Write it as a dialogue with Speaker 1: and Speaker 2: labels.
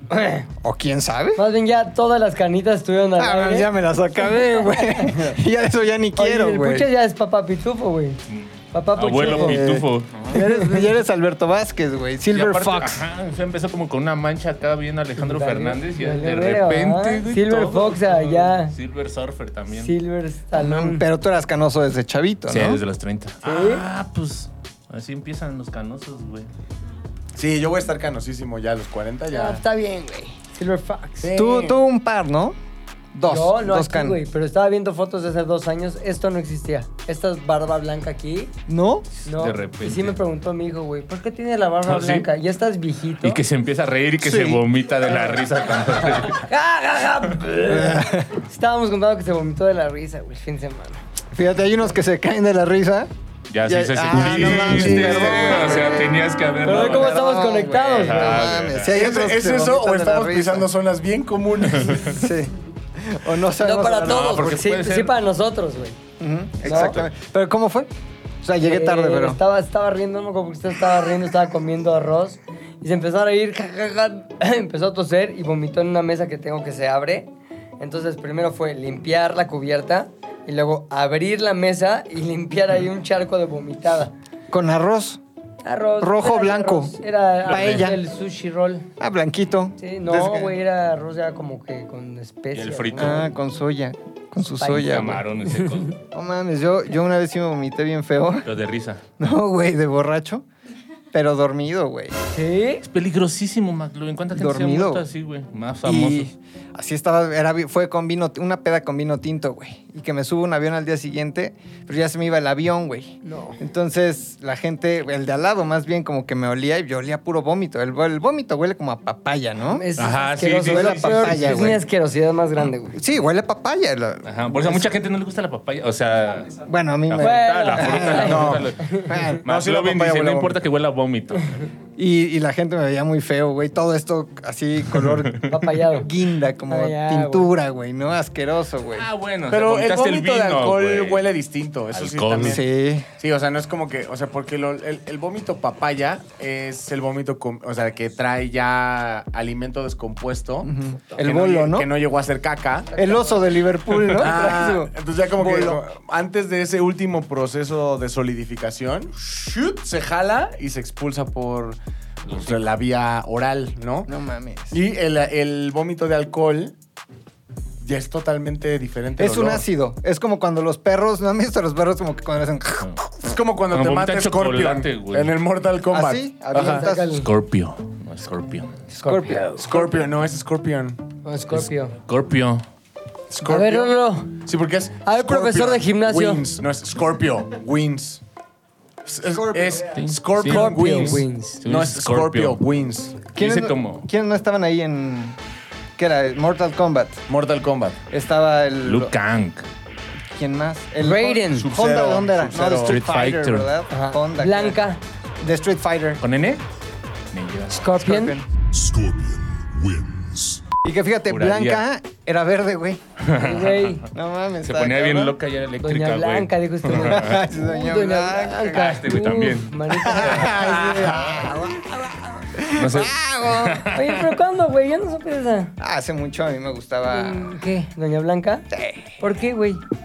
Speaker 1: O quién sabe.
Speaker 2: Más bien ya todas las canitas estuvieron al
Speaker 1: Ah,
Speaker 2: aire.
Speaker 1: ya me las acabé, güey. ya de eso ya ni
Speaker 2: ¿eh? Oye,
Speaker 1: quiero,
Speaker 2: el
Speaker 1: güey.
Speaker 2: pucha ya es papá pitufo, güey. Papá pitufo.
Speaker 3: Mm. Abuelo pitufo.
Speaker 1: Ya eres, ya eres Alberto Vázquez, güey.
Speaker 3: Y
Speaker 1: Silver
Speaker 3: aparte,
Speaker 1: Fox.
Speaker 3: Ajá, o sea, empezó como con una mancha acá bien Alejandro
Speaker 2: Dale,
Speaker 3: Fernández y
Speaker 2: dale,
Speaker 3: de
Speaker 2: veo, ¿ah?
Speaker 3: repente, güey,
Speaker 2: Silver
Speaker 3: todo,
Speaker 2: Fox
Speaker 3: todo.
Speaker 2: allá.
Speaker 3: Silver Surfer también.
Speaker 2: Silver Stallone.
Speaker 1: Mm, Pero tú eras canoso desde chavito,
Speaker 3: Sí,
Speaker 1: ¿no?
Speaker 3: desde los 30. Ah, pues así empiezan los canosos, güey.
Speaker 4: Sí, yo voy a estar canosísimo ya a los 40 ya.
Speaker 2: Ah, está bien, güey. Silver Fox.
Speaker 1: Tú, tú un par, ¿no? Dos.
Speaker 2: Yo no
Speaker 1: dos
Speaker 2: aquí,
Speaker 1: can-
Speaker 2: güey, pero estaba viendo fotos de hace dos años. Esto no existía. Esta es barba blanca aquí.
Speaker 1: ¿No?
Speaker 2: No.
Speaker 3: De repente.
Speaker 2: Y sí me preguntó mi hijo, güey, ¿por qué tiene la barba
Speaker 3: ¿Ah, sí?
Speaker 2: blanca? Ya estás viejito.
Speaker 3: Y que se empieza a reír y que se vomita de la risa cuando
Speaker 2: ¡Ja, ja, ja! Estábamos contando que se vomitó de la risa, güey, el fin de semana.
Speaker 1: Fíjate, hay unos que se caen de la risa.
Speaker 3: Ya sí
Speaker 1: Ya-
Speaker 3: se
Speaker 1: Ah, no mames,
Speaker 3: sentiste,
Speaker 1: perdón,
Speaker 3: güey. O sea,
Speaker 1: güey.
Speaker 3: tenías que haberlo.
Speaker 2: Pero ve cómo
Speaker 1: Perdón,
Speaker 2: estamos
Speaker 1: güey.
Speaker 2: conectados,
Speaker 1: No
Speaker 2: güey.
Speaker 1: mames, sí hay
Speaker 4: ¿Es,
Speaker 1: otros
Speaker 4: es
Speaker 1: que
Speaker 4: eso
Speaker 1: vomitan
Speaker 4: o
Speaker 1: de la
Speaker 4: estamos
Speaker 1: risa.
Speaker 4: pisando zonas bien comunes?
Speaker 1: Sí. O no sabemos.
Speaker 2: No para
Speaker 1: hablar.
Speaker 2: todos,
Speaker 3: porque
Speaker 2: porque sí,
Speaker 3: puede
Speaker 2: sí
Speaker 3: ser-
Speaker 2: para nosotros, güey.
Speaker 1: Ujú, Exactamente. Pero ¿cómo fue? O sea, llegué
Speaker 2: Eh,
Speaker 1: tarde, pero.
Speaker 2: Estaba, estaba riendo, no me acuerdo por qué estaba- estaba riendo, estaba comiendo arroz. Y se empezó a reír, ja, ja, ja. empezó a toser y vomitó en una mesa que tengo que se abre. Entonces, primero fue limpiar la cubierta y luego abrir la mesa y limpiar ahí un charco de vomitada.
Speaker 1: Con arroz.
Speaker 2: Arroz.
Speaker 1: Rojo,
Speaker 2: era de
Speaker 1: blanco.
Speaker 2: arroz, Era
Speaker 1: Paella.
Speaker 2: Paella. el sushi roll.
Speaker 1: Ah, blanquito.
Speaker 2: Sí, no,
Speaker 1: Desde-
Speaker 2: güey, era arroz ya como que con especias.
Speaker 3: Y el
Speaker 2: ¿no?
Speaker 3: frito.
Speaker 1: Ah, con soya. Con su
Speaker 2: Paella.
Speaker 1: soya. güey.
Speaker 3: Camarones secos. güey.
Speaker 1: No mames, yo, yo una vez sí me vomité bien feo.
Speaker 3: Pero de risa.
Speaker 1: No, güey, de borracho. Pero dormido, güey.
Speaker 2: Sí.
Speaker 3: Es peligrosísimo, McLuhan. ¿Cuánta gente se ha
Speaker 1: Dormido.
Speaker 3: muerto así, güey? Más famosos.
Speaker 1: Y así estaba, era, vi- fue con vino, una peda con vino tinto, güey. Y que me subo a un avión al día siguiente, pero ya se me iba el avión, güey.
Speaker 2: No.
Speaker 1: Entonces la gente, el de al lado más bien, como que me olía y yo olía puro vómito. El, el vómito huele como a papaya, ¿no?
Speaker 2: Es
Speaker 3: Ajá, sí,
Speaker 2: asqueroso,
Speaker 3: sí,
Speaker 2: es la
Speaker 3: sí, sí,
Speaker 1: sí,
Speaker 2: papaya,
Speaker 1: sí.
Speaker 2: Es una asquerosidad más grande, güey.
Speaker 1: Sí, huele a papaya. la-
Speaker 3: Ajá, por eso a mucha gente no le gusta la papaya. O sea,
Speaker 1: Bueno, a mí
Speaker 3: la
Speaker 1: me...
Speaker 3: fruta, la fruta, la
Speaker 1: No.
Speaker 3: fruta. la-
Speaker 1: Bueno,
Speaker 4: No, sí, la
Speaker 3: McLovin
Speaker 4: papaya
Speaker 3: dice,
Speaker 4: huele
Speaker 3: no
Speaker 4: a
Speaker 3: importa que huela a vómito.
Speaker 1: Y, y la gente me veía muy feo, güey. Todo esto así, color
Speaker 2: Papayado.
Speaker 1: guinda, como
Speaker 2: Ah, ya,
Speaker 1: pintura, güey, ¿no? Asqueroso, güey.
Speaker 3: Ah, bueno.
Speaker 4: Pero
Speaker 3: te
Speaker 4: el
Speaker 3: vomitaste
Speaker 4: vómito de
Speaker 3: vino,
Speaker 4: alcohol
Speaker 3: güey.
Speaker 4: huele distinto. Eso sí
Speaker 3: Alcohol.
Speaker 4: también.
Speaker 1: sí.
Speaker 4: Sí, o sea, no es como que, o sea, porque lo- el, el vómito papaya es el vómito, com- o sea, que trae ya alimento descompuesto. que
Speaker 1: El bolo,
Speaker 4: lle-
Speaker 1: ¿no?
Speaker 4: Que no llegó a ser caca.
Speaker 1: El oso de Liverpool, ¿no?
Speaker 4: Ah,
Speaker 1: Trae su-
Speaker 4: entonces ya como que
Speaker 1: Bolo.
Speaker 4: como antes de ese último proceso de solidificación, shoot, se jala y se expulsa por pues, la vía oral, ¿no?
Speaker 1: No mames.
Speaker 4: Y el, el vómito de alcohol ya es totalmente diferente. el
Speaker 1: Es un
Speaker 4: olor.
Speaker 1: ácido. Es como cuando los perros, ¿no han visto los perros como que cuando hacen
Speaker 4: Es como
Speaker 3: Cuando
Speaker 4: cuando te
Speaker 3: vomita
Speaker 4: mata Scorpion
Speaker 3: chocolate, güey.
Speaker 4: en el Mortal Kombat.
Speaker 1: así?
Speaker 4: Ajá.
Speaker 1: avientas-
Speaker 3: Scorpio. No, Scorpio.
Speaker 2: Scorpio.
Speaker 4: Scorpio, no, es Scorpion.
Speaker 2: No, Scorpio.
Speaker 3: Scorpio.
Speaker 2: A
Speaker 4: Scorpio.
Speaker 2: ver, Rolo.
Speaker 4: Sí, porque es.
Speaker 2: A ver,
Speaker 4: Scorpio
Speaker 2: profesor de gimnasio.
Speaker 4: Wins, no es Scorpio. Wins. Es, es-
Speaker 1: Scorpio.
Speaker 4: es
Speaker 3: Sí.
Speaker 4: Scorpion
Speaker 3: Scorpio
Speaker 4: Wins.
Speaker 2: Wins.
Speaker 4: No es Scorpio, Wins.
Speaker 3: Dice
Speaker 1: no-
Speaker 3: como
Speaker 1: quiénes no estaban ahí en. ¿Qué era? Mortal Kombat.
Speaker 4: Mortal Kombat.
Speaker 1: Estaba el.
Speaker 3: Luke Kang.
Speaker 1: ¿Quién más? El
Speaker 2: Raiden.
Speaker 1: Honda, ¿de dónde era? No,
Speaker 4: Sub-Zero.
Speaker 1: de Street
Speaker 3: Street
Speaker 1: Fighter,
Speaker 3: Fighter.
Speaker 1: ¿verdad?
Speaker 2: Ajá.
Speaker 1: Honda. creo.
Speaker 2: Blanca.
Speaker 1: De Street Fighter.
Speaker 3: ¿Con N? Ninja.
Speaker 2: Scorpion.
Speaker 1: Scorpion. Y que fíjate,
Speaker 3: Juraría.
Speaker 1: Blanca era verde, güey.
Speaker 2: Sí, güey.
Speaker 1: No mames.
Speaker 3: Se
Speaker 1: estaba
Speaker 3: ponía bien
Speaker 1: cabrón.
Speaker 3: loca y era
Speaker 2: Doña
Speaker 3: eléctrica, güey.
Speaker 2: Blanca, dijo este güey. Uy,
Speaker 1: Sí,
Speaker 2: Doña
Speaker 1: Doña Blanca.
Speaker 2: Blanca.
Speaker 3: Ah, este güey
Speaker 2: Uf,
Speaker 3: también.
Speaker 2: manita.
Speaker 3: No sé.
Speaker 2: Oye, pero ¿cuándo, güey? Ya no supe de esa.
Speaker 1: Hace mucho a mí me gustaba.
Speaker 2: ¿Qué? ¿Doña Blanca? ¿Por qué, güey?